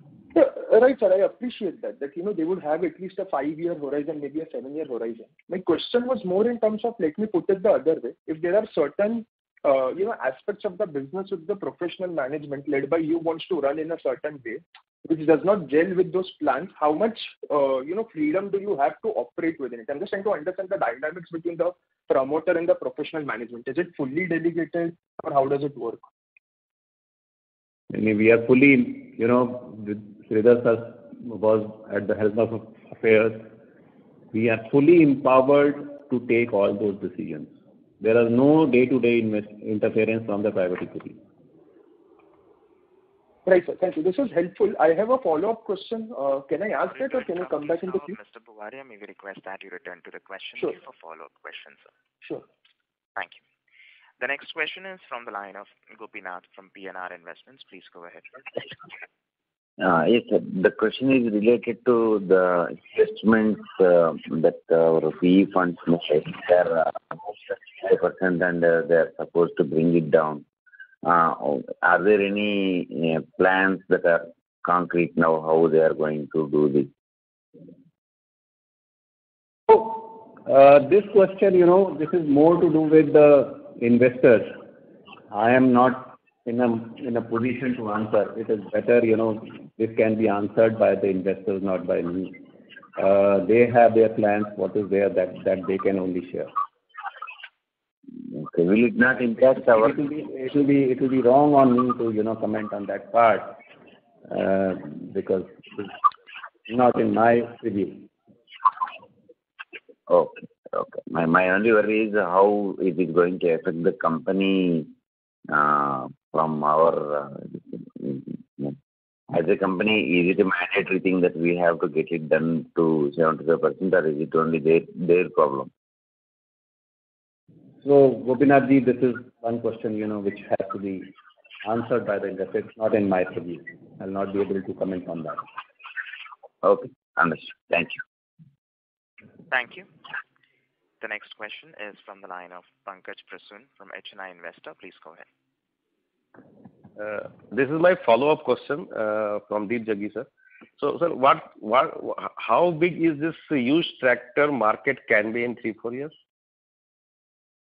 Right, sir, I appreciate that, that, you know, they would have at least a five-year horizon, maybe a seven-year horizon. My question was more in terms of, let me put it the other way. If there are certain, uh, you know, aspects of the business with the professional management led by you wants to run in a certain way, which does not gel with those plans, how much, uh, you know, freedom do you have to operate within it? I'm just trying to understand the dynamics between the promoter and the professional management. Is it fully delegated, or how does it work? I mean, We are fully, you know, Sridhar was at the helm of affairs, we are fully empowered to take all those decisions. There are no day-to-day interference from the private equity. Right, sir. Thank you. This is helpful. I have a follow-up question. Uh, can I ask it, or can I come back in the queue? Mr. Buaria, may we request that you return to the question- queue for follow-up questions, sir. Sure. Thank you. The next question is from the line of Gopinath from PNR Investments. Please go ahead. Uh, yes, sir. The question is related to the investments uh, that our PE funds make. They're 5% and uh, they're supposed to bring it down. Are there any plans that are concrete now how they are going to do this? This question, you know, this is more to do with the investors. I am not in a position to answer. It is better, you know, this can be answered by the investors, not by me. Uh, they have their plans, what is there that they can only share. Okay. Will it not impact our- It will be wrong on me to, you know, comment on that part, uh, because it's not in my review. Okay. My only worry is how it is going to affect the company uh, from our. As a company, is it a mandatory thing that we have to get it done to 75% or is it only their problem? So, Gopinath, this is one question, you know, which has to be answered by the investors, not in my purview. I'll not be able to comment on that. Okay. Understood. Thank you. Thank you. The next question is from the line of Pankaj Prasoon from HNI Investor. Please go ahead. Uh, this is my follow-up question uh, from Deep Jaggi, sir. So sir, how big is this used tractor market can be in three, four years?